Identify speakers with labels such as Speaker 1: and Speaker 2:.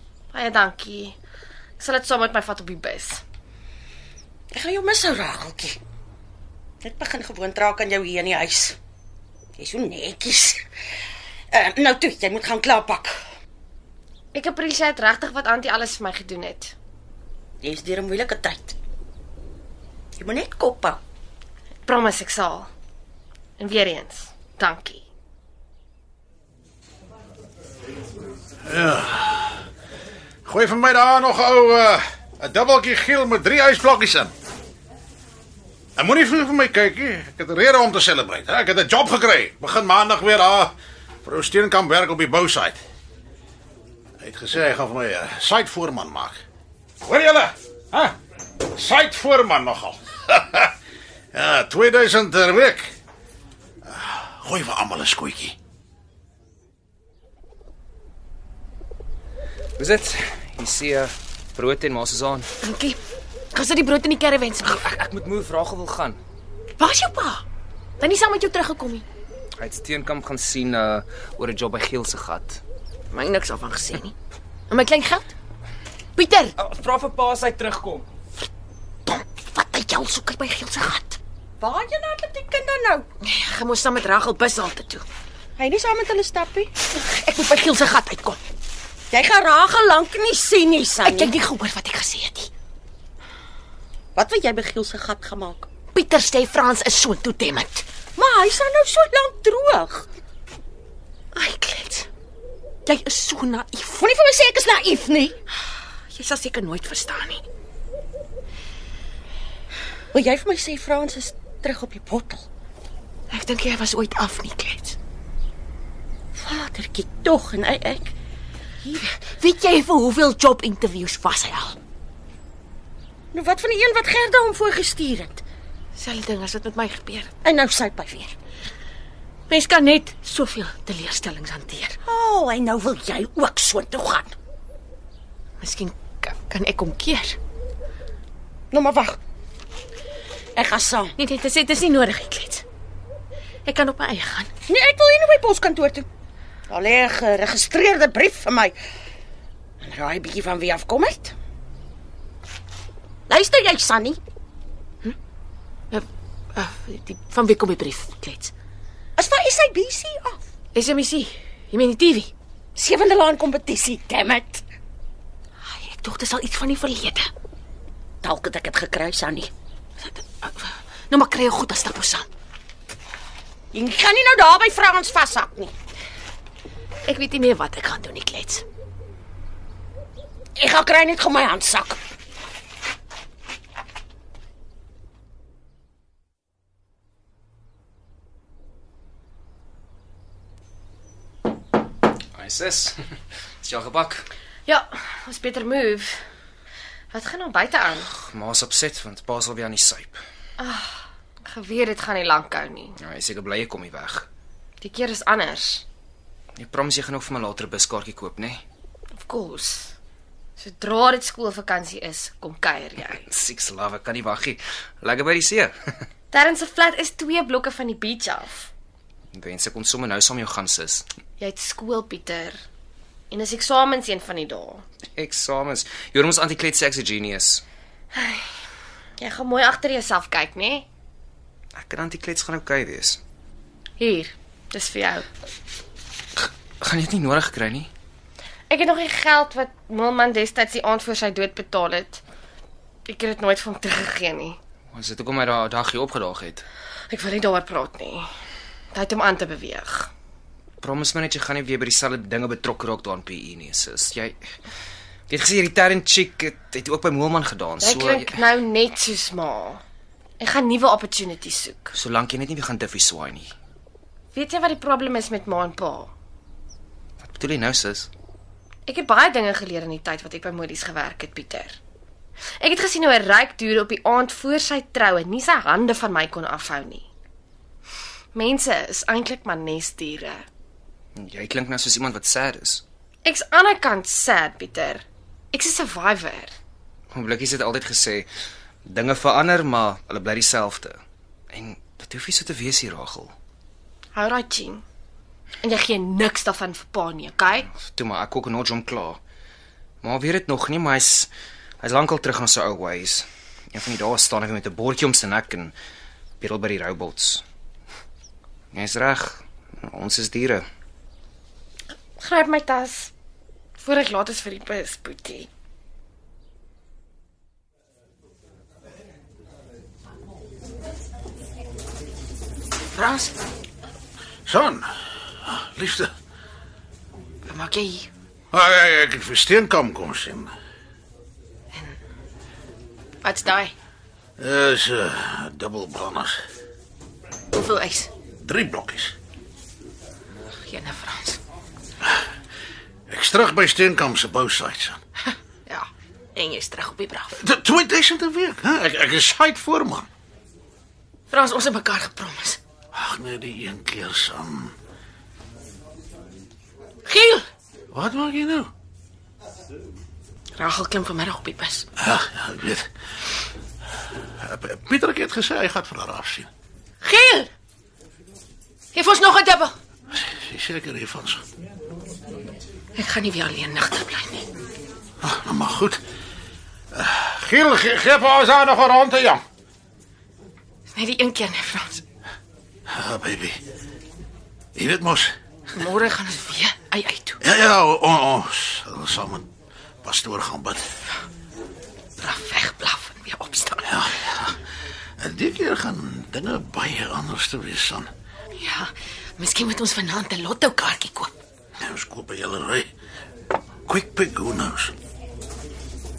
Speaker 1: Baie dankie. Ek sal dit saam met my vat op die bus.
Speaker 2: Ek gaan jou mis, ou Racheltjie. Dit begin gewoond raak aan jou hier in die huis. Jy's so netjies. Uh, nou toe, jy moet gaan klaarpak.
Speaker 1: Ek appreciate regtig wat Antie alles vir my gedoen het.
Speaker 2: Jy's deur 'n moeilike tyd. Jy moet net kop hou.
Speaker 1: Ek promise ek sal. En weer eens, dankie.
Speaker 3: Gooi vir my daar nog 'n ou uh, 'n dubbeltjie giel met 3 ysblokkies in. En moenie vir vir my kyk nie. Ek het 'n rede om te celebrate. hè. Ek het 'n job gekry. Begin maandag weer daar. Vrou Steenkamp werk op die bousite. Hy het gesê hy gaan vir my 'n uh, site voorman maak. Hoor julle? Hæ? Site voorman nogal. ja, 2000 per week. Ah, Gooi vir almal 'n skootjie.
Speaker 4: Dis dit. Jy sien uh, brood en mos is aan.
Speaker 5: Dankie. Gaan sit die brood in die karavaan
Speaker 2: Ah,
Speaker 5: asseblief.
Speaker 4: Ek moet moe vrae wil gaan.
Speaker 5: Waar's jou pa? Dan nie saam met jou teruggekom nie.
Speaker 4: Hy het Steenkamp gaan sien uh oor 'n job by Gielse gat.
Speaker 5: My niks af van gesê nie. En my klein geld? Pieter,
Speaker 4: Uh, vra vir pa as hy terugkom.
Speaker 5: dom, wat het jy al soek by Giel se gat?
Speaker 2: Waarheen hardloop die kind dan nou?
Speaker 5: Gaan mos saam met Ragel bus al te toe.
Speaker 2: Hy nie saam met hulle stappie.
Speaker 5: Ek moet by Giel se gat uitkom.
Speaker 2: Jy gaan Rachel lank nie sien nie, sy.
Speaker 5: Ek het nie gehoor wat ek gesê het nie.
Speaker 2: Wat wil jy by Giel se gat gemaak?
Speaker 5: Pieter sê Frans is so toetemmend.
Speaker 2: Maar hy staan nou so lank droog.
Speaker 5: Ai, klets. Jy is so naïef.
Speaker 2: Moenie vir my sê ek is naïef nie.
Speaker 5: Jy sal seker nooit verstaan nie.
Speaker 2: Wil jy vir my sê Frans is terug op die bottel?
Speaker 5: Ek dink jy was ooit af nie, klets.
Speaker 2: Vadertjie tog en ek, ek
Speaker 5: Weet jy vir hoeveel job interviews was hy al?
Speaker 2: nou wat van die een wat Gerda hom voorgestuur het?
Speaker 5: Selfde ding as wat met my gebeur het.
Speaker 2: En nou syp hy weer.
Speaker 5: Mens kan net soveel teleurstellings hanteer.
Speaker 2: O, oh, en nou wil jy ook so toe gaan.
Speaker 5: Miskien k- kan ek hom keer.
Speaker 2: Nou maar wag. Ek gaan saam.
Speaker 5: Nee, dit is dit is nie nodig, ek klets. Ek kan op my eie gaan.
Speaker 2: Nee, ek wil hier na my poskantoor toe. Daar lê 'n geregistreerde brief vir my. En raai bietjie van wie afkom dit? Luister jy, Sunny?
Speaker 5: Uh, uh, die, van wie kom die brief, klets?
Speaker 2: Is van SABC af.
Speaker 5: SMC. Jy meen die TV.
Speaker 2: Sewende laan kompetisie, damn it.
Speaker 5: Ai, ek dink dit is al iets van die verlede.
Speaker 2: Dalk het ek dit gekry, Sunny.
Speaker 5: Nou maar kry jy goed as stap ons aan.
Speaker 2: Jy kan nie nou daar by Frans vashak nie.
Speaker 5: Ek weet nie meer wat ek gaan doen nie, klets.
Speaker 2: Ek gaan kry net gou my handsak.
Speaker 4: Ai sis. Is jy al gebak?
Speaker 1: Ja, ons beter move. Wat gaan nou buite aan?
Speaker 4: Ag, Ma's opset want pa sal weer aan die suip.
Speaker 1: Geweet dit gaan nie lank hou nie.
Speaker 4: Ja, hy is seker bly jy kom hier weg.
Speaker 1: Die keer is anders.
Speaker 4: Jy proms jy gaan nog vir my later 'n buskaartjie koop, né? Nee?
Speaker 1: Of course. Sodra dit skoolvakansie is, kom kuier jy.
Speaker 4: Six love, ek kan nie wag nie. Lekker by die see.
Speaker 1: Terrence se flat is 2 blokke van die beach af.
Speaker 4: Wens ek kon sommer nou saam jou gaan sis.
Speaker 1: Jy het skool, Pieter. En is eksamens een van die dae.
Speaker 4: Eksamens. Jy hoor ons antiklet sê ek's 'n genius.
Speaker 1: Jy gaan mooi agter jouself kyk, né?
Speaker 4: Ek kan antiklets gaan oukei okay wees.
Speaker 1: Hier, dis vir jou.
Speaker 4: Gaan jy dit nie nodig kry nie?
Speaker 1: Ek het nog nie geld wat Milman destyds die aand voor sy dood betaal het. Ek het dit nooit van hom teruggegee nie.
Speaker 4: Ons het hoekom hy daai dagie opgedaag het.
Speaker 1: Ek wil nie daaroor praat nie. Hy het hom aan te beweeg.
Speaker 4: Promise my net jy gaan nie weer by dieselfde dinge betrokke raak daar in PE nie, sis. Jy Jy het gesê hierdie Tarrant chick het, het ook by Moelman gedaan,
Speaker 1: Hy
Speaker 4: so ja.
Speaker 1: klink nou net soos ma. Ek gaan nuwe opportunities soek.
Speaker 4: solank jy net nie weer gaan duffie swaai nie.
Speaker 1: Weet jy wat die probleem is met ma en pa?
Speaker 4: Wat bedoel jy nou, sis?
Speaker 1: Ek het baie dinge geleer in die tyd wat ek by Modies gewerk het, Pieter. Ek het gesien hoe 'n ryk dude op die aand voor sy troue nie sy hande van my kon afhou nie. Mense is eintlik maar nesdiere.
Speaker 4: Jy klink nou soos iemand wat sad is.
Speaker 1: Ek's aan die ander kant sad, Pieter. Ek's 'n survivor.
Speaker 4: Hom blikkies het altyd gesê dinge verander, maar hulle bly dieselfde. En dit hoef nie so te wees hier, Ragel.
Speaker 1: Hou daai ching. En jy gee niks daarvan vir pa nie, okay?
Speaker 4: Toe maar ek kook nog hom klaar. Maar weet dit nog nie, maar hy's hy's lankal terug aan sy ou ways. Een van die dae staan hy weer met 'n bordjie om sy nek en bedel by die robots. Jy's reg. Ons is diere.
Speaker 1: Gryp my tas voor ek laat is vir die bus, Boetie.
Speaker 5: Frans,
Speaker 3: Son. Liefde.
Speaker 5: wat maak jy hier?
Speaker 3: Ah, ja, ja, ek het vir Steenkamp kom sien.
Speaker 5: Wat's daai?
Speaker 3: Dis 'n uh, dubbelbranders.
Speaker 5: Hoeveel ys?
Speaker 3: Drie blokkies.
Speaker 5: Gene nou, Frans.
Speaker 3: Ek's terug by Steenkamp se bousite son.
Speaker 5: Ja. En jy's terug op die braaf.
Speaker 3: Dit 2000 'n week, hè? Ek ek is site voorman.
Speaker 5: Frans, ons het mekaar gepromis.
Speaker 3: Ag nee, die een keer son.
Speaker 5: Giel,
Speaker 3: Wat maak jy nou?
Speaker 5: Rachel klim vanmiddag op die bus.
Speaker 3: Ag, ja, ek weet. Eh, Pieter het gesê hy gaan vir haar afsien.
Speaker 5: Giel! Geef ons nog 'n dubbel.
Speaker 3: Sy is seker hiervan son.
Speaker 5: Ek gaan nie weer alleen nigter bly nie.
Speaker 3: Ag, nou maar goed. Uh, Giel, ge gee vir ons aan nog 'n ronde, jong.
Speaker 5: Dis net die een keer, nee, Frans.
Speaker 3: Ah, baby. Jy weet mos.
Speaker 5: Môre gaan ons weer ei uit toe.
Speaker 3: Ja, ja, o- o- ons oh, saam met pastoor gaan bid.
Speaker 5: Blaf weg, blaf en weer opstaan.
Speaker 3: Ja, ja. En dit keer gaan dinge baie anders te wees son.
Speaker 5: Ja. Miskien moet ons vanaand 'n lotto kaartjie koop.
Speaker 3: Nou skoop by julle ry. Quick pick who knows.